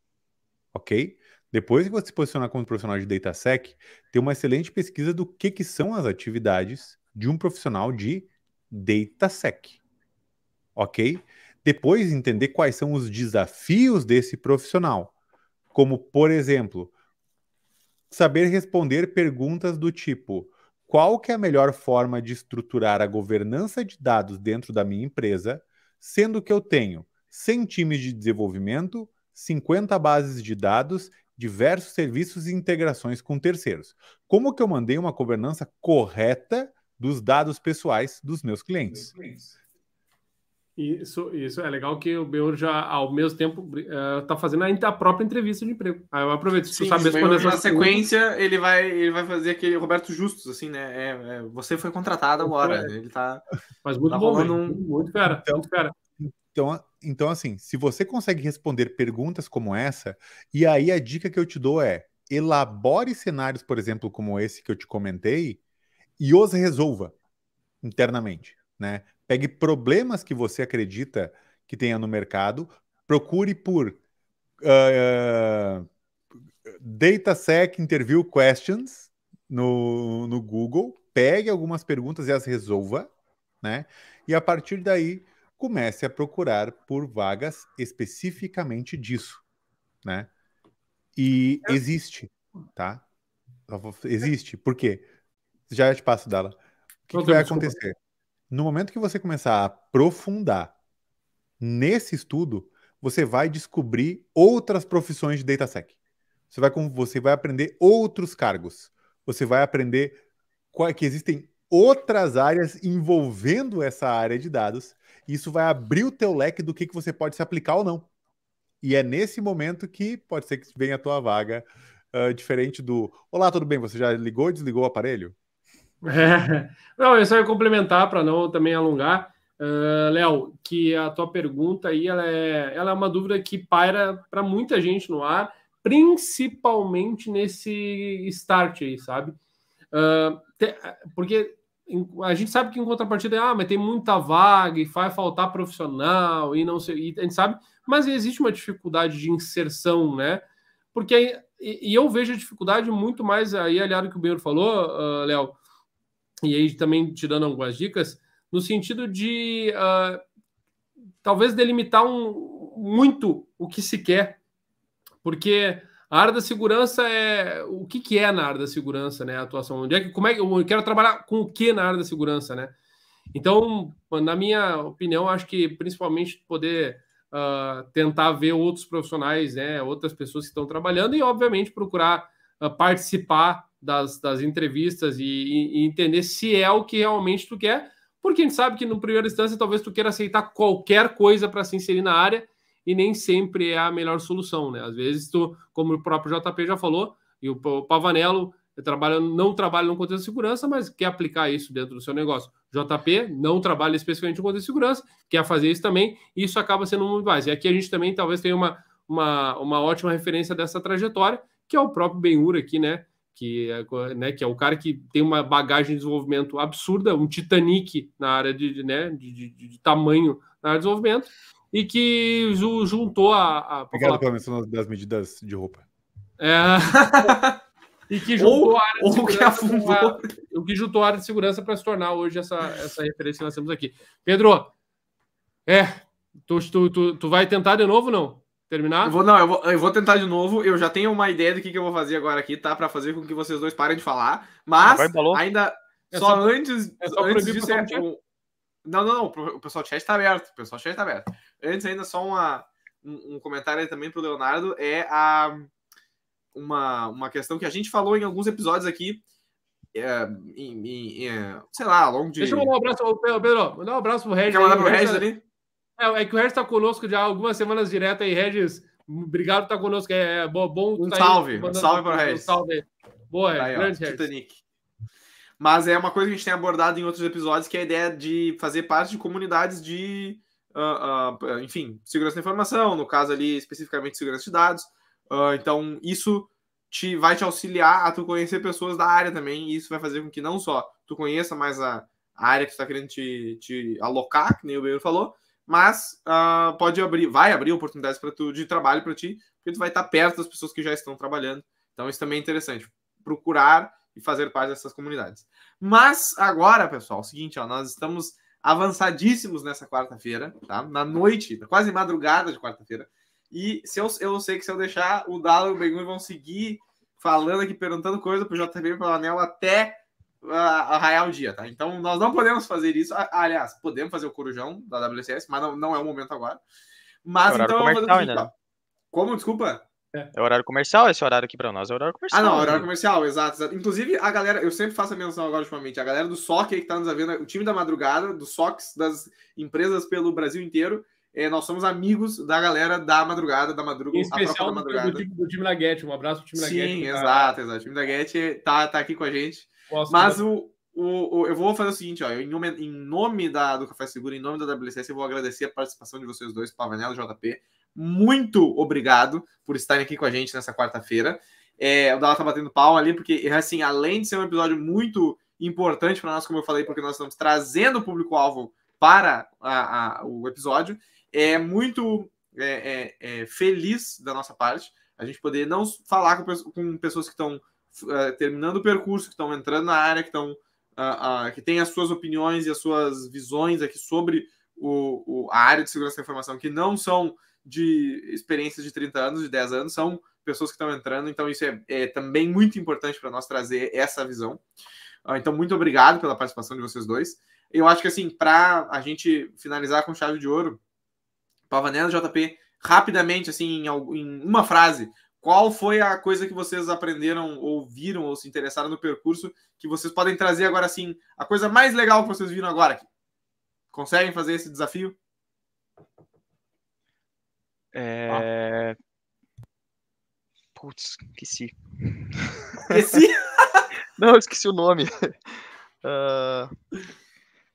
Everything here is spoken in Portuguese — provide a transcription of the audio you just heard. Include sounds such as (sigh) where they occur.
OK? Depois que você se posicionar como um profissional de DataSec, tem uma excelente pesquisa do que, que são as atividades de um profissional de DataSec ok? Depois entender quais são os desafios desse profissional, como, por exemplo, saber responder perguntas do tipo: qual que é a melhor forma de estruturar a governança de dados dentro da minha empresa, sendo que eu tenho 100 times de desenvolvimento, 50 bases de dados, diversos serviços e integrações com terceiros. Como que eu mandei uma governança correta dos dados pessoais dos meus clientes? Isso, isso é legal que o Beur já, ao mesmo tempo, está uh, fazendo a, própria entrevista de emprego. Aí eu aproveito, se tu sabe responder Na sequência, ele vai, ele vai fazer aquele Roberto Justus, assim, né? É, é, você foi contratado agora. É. Ele tá. Mas muito tá bom, um... muito fera. Então, muito fera. Então, então, assim, se você consegue responder perguntas como essa, e aí a dica que eu te dou é elabore cenários, por exemplo, como esse que eu te comentei, e os resolva internamente, né? Pegue problemas que você acredita que tenha no mercado, procure por uh, DataSec Interview Questions no, no Google, pegue algumas perguntas e as resolva, né? E a partir daí comece a procurar por vagas especificamente disso, né? E existe, tá? Existe. Por quê? Já te passo dela. O que, que vai acontecer? No momento que você começar a aprofundar nesse estudo, você vai descobrir outras profissões de DataSec. Você vai, você vai aprender outros cargos. Você vai aprender que existem outras áreas envolvendo essa área de dados. E isso vai abrir o teu leque do que, que você pode se aplicar ou não. E é nesse momento que pode ser que venha a tua vaga, uh, diferente do Olá, tudo bem? Você já ligou e desligou o aparelho? É. (laughs) Não, eu só ia complementar para não também alongar. Uh, Léo, que a tua pergunta aí ela é, ela é uma dúvida que paira para muita gente no ar, principalmente nesse start aí, sabe? Uh, te, porque a gente sabe que em contrapartida, ah, mas tem muita vaga e vai faltar profissional e não sei, e a gente sabe, mas existe uma dificuldade de inserção, né? Porque e, e eu vejo a dificuldade muito mais aí, aliado que o Benhor falou, uh, Léo, e aí também te dando algumas dicas, no sentido de uh, talvez delimitar um, muito o que se quer, porque a área da segurança é o que, que é na área da segurança, né? A atuação. Onde é que, como é que eu quero trabalhar com o que na área da segurança, né? Então, na minha opinião, acho que principalmente poder uh, tentar ver outros profissionais, né? Outras pessoas que estão trabalhando e, obviamente, procurar uh, participar das, das entrevistas e, e, entender se é o que realmente tu quer, porque a gente sabe que, no primeira instância, talvez tu queira aceitar qualquer coisa para se inserir na área e nem sempre é a melhor solução, né? Às vezes tu, como o próprio JP já falou, e o Pavanello trabalha, não trabalha no contexto de segurança, mas quer aplicar isso dentro do seu negócio. JP não trabalha especificamente no contexto de segurança, quer fazer isso também, e isso acaba sendo muito mais. E aqui a gente também talvez tenha uma, uma, uma ótima referência dessa trajetória, que é o próprio Benhur aqui, né? Que é, né, que é o cara que tem uma bagagem de desenvolvimento absurda, um Titanic na área de, né, de, de, de tamanho na área de desenvolvimento, e que juntou a. a Obrigado falar... pela menção das medidas de roupa. É, (laughs) e que juntou ou, a área de segurança. Que a, o que juntou a área de segurança para se tornar hoje essa, essa referência que nós temos aqui. Pedro, é, tu, tu, tu, tu vai tentar de novo não? Terminar? Eu vou, não, eu vou, eu vou tentar de novo. Eu já tenho uma ideia do que, que eu vou fazer agora aqui, tá? Para fazer com que vocês dois parem de falar. Mas ainda. É só, só, antes, é só antes disso. É, um... Não, não, não. O pessoal do chat está aberto. O pessoal do chat está aberto. Antes, ainda só uma, um, um comentário aí também para o Leonardo. É a, uma, uma questão que a gente falou em alguns episódios aqui. É, em, em, é, sei lá, ao longo de. Deixa eu mandar um abraço, Pedro. Mandar um abraço pro Regis. Quer mandar pro Regis ali? É, é que o Regis está conosco já há algumas semanas direto aí, Regis. Obrigado por estar conosco. É, é bom. Um tá salve, aí, um salve para o Regis. Um salve. Boa, tá aí, grande ó, Titanic. Mas é uma coisa que a gente tem abordado em outros episódios, que é a ideia de fazer parte de comunidades de, uh, uh, enfim, segurança da informação, no caso ali especificamente segurança de dados. Uh, então, isso te vai te auxiliar a tu conhecer pessoas da área também, e isso vai fazer com que não só tu conheça mais a, a área que tu está querendo te, te alocar, que nem o Beiro falou, mas uh, pode abrir, vai abrir oportunidades para tu de trabalho para ti, porque tu vai estar perto das pessoas que já estão trabalhando. Então isso também é interessante, procurar e fazer parte dessas comunidades. Mas agora, pessoal, é o seguinte, ó, nós estamos avançadíssimos nessa quarta-feira, tá? Na noite, quase madrugada de quarta-feira. E se eu, eu sei que se eu deixar o Dalo e o Bengu vão seguir falando aqui, perguntando coisa pro JB e pro Anel até arraiar o dia, tá? Então nós não podemos fazer isso. Aliás, podemos fazer o corujão da WCS, mas não, não é o momento agora. Mas é então seguinte, né? Como? Desculpa? É. é horário comercial esse horário aqui para nós, é horário comercial. Ah, não, horário comercial, exato, exato, Inclusive, a galera, eu sempre faço a menção agora ultimamente, a galera do SOC aí que tá nos vendo, o time da madrugada, do SOCs, das empresas pelo Brasil inteiro, é, nós somos amigos da galera da madrugada, da madrugada. Em especial da madrugada. Do, time, do time da Get, um abraço pro time da Get. Sim, exato, exato. O time da Get tá, tá aqui com a gente. Posso Mas o, o, o, eu vou fazer o seguinte, ó, em nome, em nome da, do Café Seguro, em nome da WCS, eu vou agradecer a participação de vocês dois, Pavanello e JP. Muito obrigado por estarem aqui com a gente nessa quarta-feira. É, o Dala tá batendo pau ali, porque, assim, além de ser um episódio muito importante para nós, como eu falei, porque nós estamos trazendo o público-alvo para a, a, o episódio, é muito é, é, é feliz da nossa parte a gente poder não falar com, com pessoas que estão uh, terminando o percurso, que estão entrando na área, que estão uh, uh, que têm as suas opiniões e as suas visões aqui sobre o, o, a área de segurança da informação, que não são de experiências de 30 anos, de 10 anos, são pessoas que estão entrando, então isso é, é também muito importante para nós trazer essa visão. então, muito obrigado pela participação de vocês dois. Eu acho que, assim, para a gente finalizar com chave de ouro, Pavanello JP, rapidamente, assim, em uma frase, qual foi a coisa que vocês aprenderam, ou viram, ou se interessaram no percurso, que vocês podem trazer agora, assim, a coisa mais legal que vocês viram agora? Conseguem fazer esse desafio? É... Putz, esqueci. Esqueci? (laughs) Não, esqueci o nome. Uh...